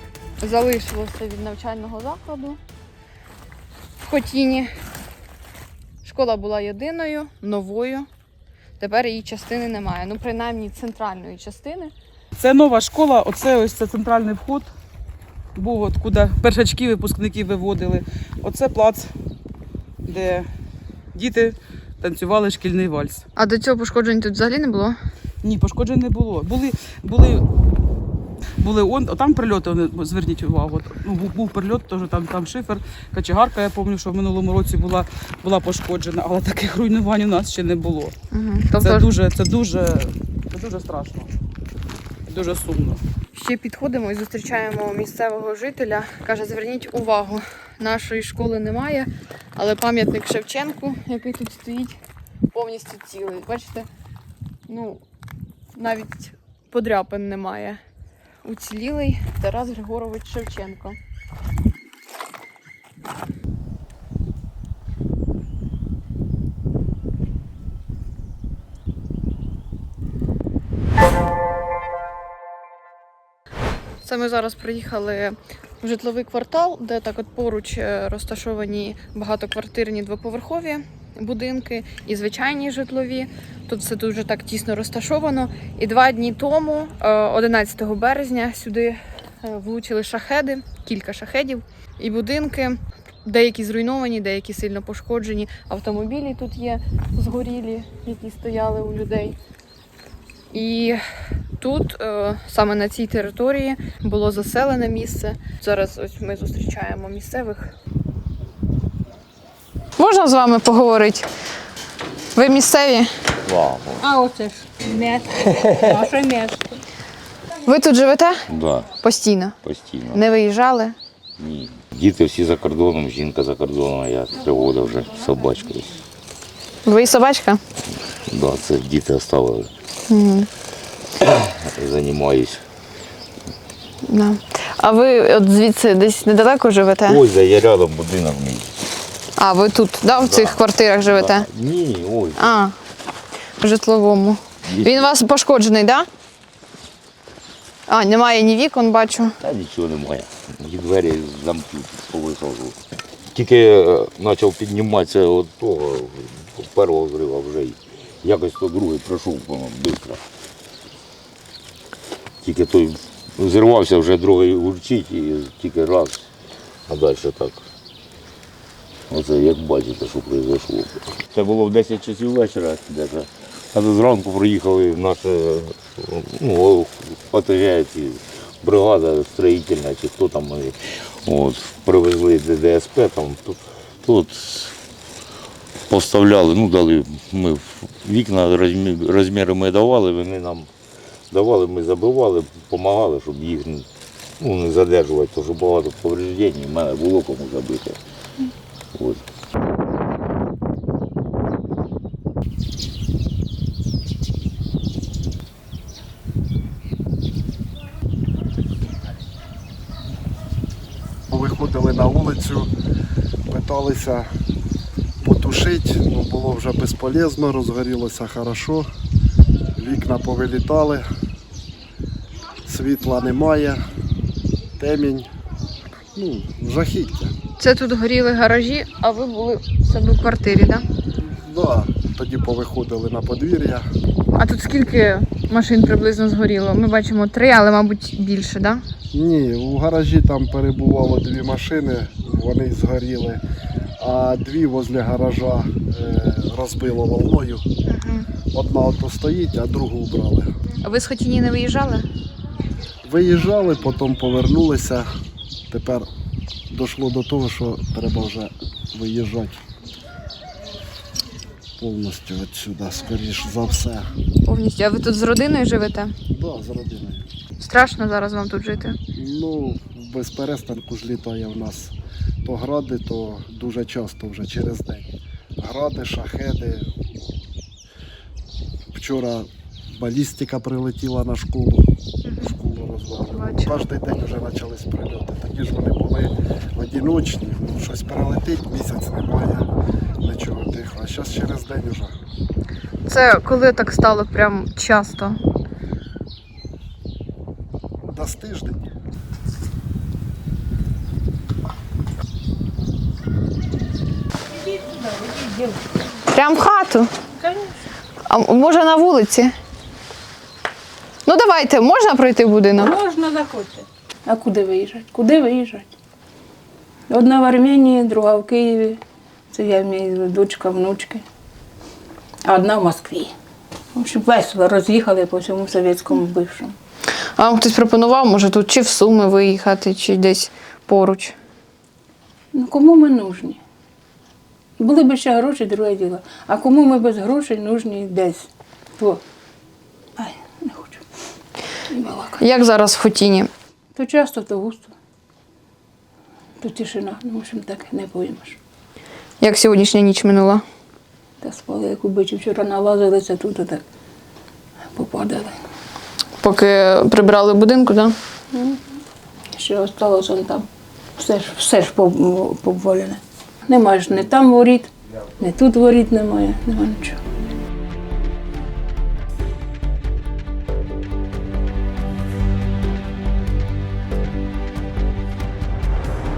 залишилося від навчального закладу в Хотіні. Школа була єдиною, новою. Тепер її частини немає. Ну, принаймні, центральної частини. Це нова школа, оце ось це центральний вход. Був от куди першачки, випускники виводили. Оце плац, де діти танцювали шкільний вальс. А до цього пошкоджень тут взагалі не було? Ні, пошкоджень не було. Були, були, були он, там прильоти, вони, зверніть увагу. Ну, був, був прильот, теж там, там шифер, качегарка, я пам'ятаю, що в минулому році була, була пошкоджена, але таких руйнувань у нас ще не було. Угу. Це Тобто дуже, це дуже, це дуже страшно. Дуже сумно. ще підходимо і зустрічаємо місцевого жителя. Каже, зверніть увагу, нашої школи немає, але пам'ятник Шевченку, який тут стоїть, повністю цілий. Бачите? Ну, навіть подряпин немає. Уцілілий Тарас Григорович Шевченко. Це ми зараз приїхали в житловий квартал, де так от поруч е, розташовані багатоквартирні двоповерхові будинки і звичайні житлові. Тут все дуже так тісно розташовано. І два дні тому, е, 11 березня, сюди е, влучили шахеди, кілька шахедів і будинки. Деякі зруйновані, деякі сильно пошкоджені. Автомобілі тут є згорілі, які стояли у людей. І тут, е, саме на цій території, було заселене місце. Зараз ось ми зустрічаємо місцевих. Можна з вами поговорити? Ви місцеві? Вау. А оце ж місто, наше місто. Ви тут живете? Да, Постійно. постійно. Не виїжджали? Ні. Діти всі за кордоном, жінка за кордоном, а я приводив вже собачку. Ви і собачка? Да, це діти оставили. Угу. Займаюсь. Да. А ви от звідси десь недалеко живете? Ось де є рядом будинок мій. А, ви тут, да, в цих квартирах живете? Ні, ось. А, в житловому. Він у вас пошкоджений, так? Да? А, немає ні вікон, бачу. Та нічого немає. І двері замки повисажу. Тільки е, почав підніматися від того першого зрива вже й якось то другий пройшов по-моєму, швидко. Тільки той зірвався, вже другий урчить і тільки раз, а далі так. Оце як бачите, що произошло. Це було в 10 часів вечора, десь. а то зранку приїхали наші ну, ці бригада строїтельна, чи хто там вони. От, привезли ДСП, там тут, тут поставляли, ну дали ми вікна розміри ми давали, вони нам давали, ми забивали, допомагали, щоб їх ну, не задержувати, тому що багато повреждень, в мене було кому забити. От. Виходили на вулицю, питалися потушити, ну було вже безполезно, розгорілося хорошо, вікна повилітали, світла немає, темінь, ну, жахіття. Це тут горіли гаражі, а ви були в себе в квартирі, так? Да? Да, тоді повиходили на подвір'я. А тут скільки машин приблизно згоріло? Ми бачимо три, але, мабуть, більше, так? Да? Ні, у гаражі там перебувало дві машини, вони згоріли, а дві возле гаража е, розбило волною. Одна ото стоїть, а другу убрали. А ви з Хотіні не виїжджали? Виїжджали, потім повернулися. Тепер дійшло до того, що треба вже виїжджати повністю відсюди, скоріш за все. Повністю. А ви тут з родиною живете? Да, з родиною. Страшно зараз вам тут жити. Ну, без перестанку ж літає в нас то гради, то дуже часто вже через день. Гради, шахеди. Вчора балістика прилетіла на школу. Бачу. Кожен день вже почались прильоти. Тоді ж вони були одиночні, ну, щось прилетить, місяць немає, нічого тихо. А зараз через день вже. Це коли так стало прям часто? Десь тиждень. Прям в хату? А може на вулиці? Ну давайте, можна пройти в будинок? Можна заходьте. А куди виїжджати? Куди виїжджати? Одна в Арменії, друга в Києві. Це я мій дочка, внучки. А одна в Москві. В общем, весело роз'їхали по всьому совєтському бившому. А вам хтось пропонував, може тут чи в Суми виїхати, чи десь поруч. Ну кому ми нужні? Були б ще гроші, друге діло. А кому ми без грошей нужні десь? То. Ай, не хочу. І балакати. Як зараз в Хотіні? То часто, то густо. То тишина. Ну, в общем, так не поймеш. Як сьогоднішня ніч минула? Та спали, як убичі. Вчора налазилися тут, а так попадали. Поки прибрали будинку, так? Ще осталось он там. Все ж, все ж поб- поболене. Немає ж не там воріт, не тут воріт немає, нема нічого.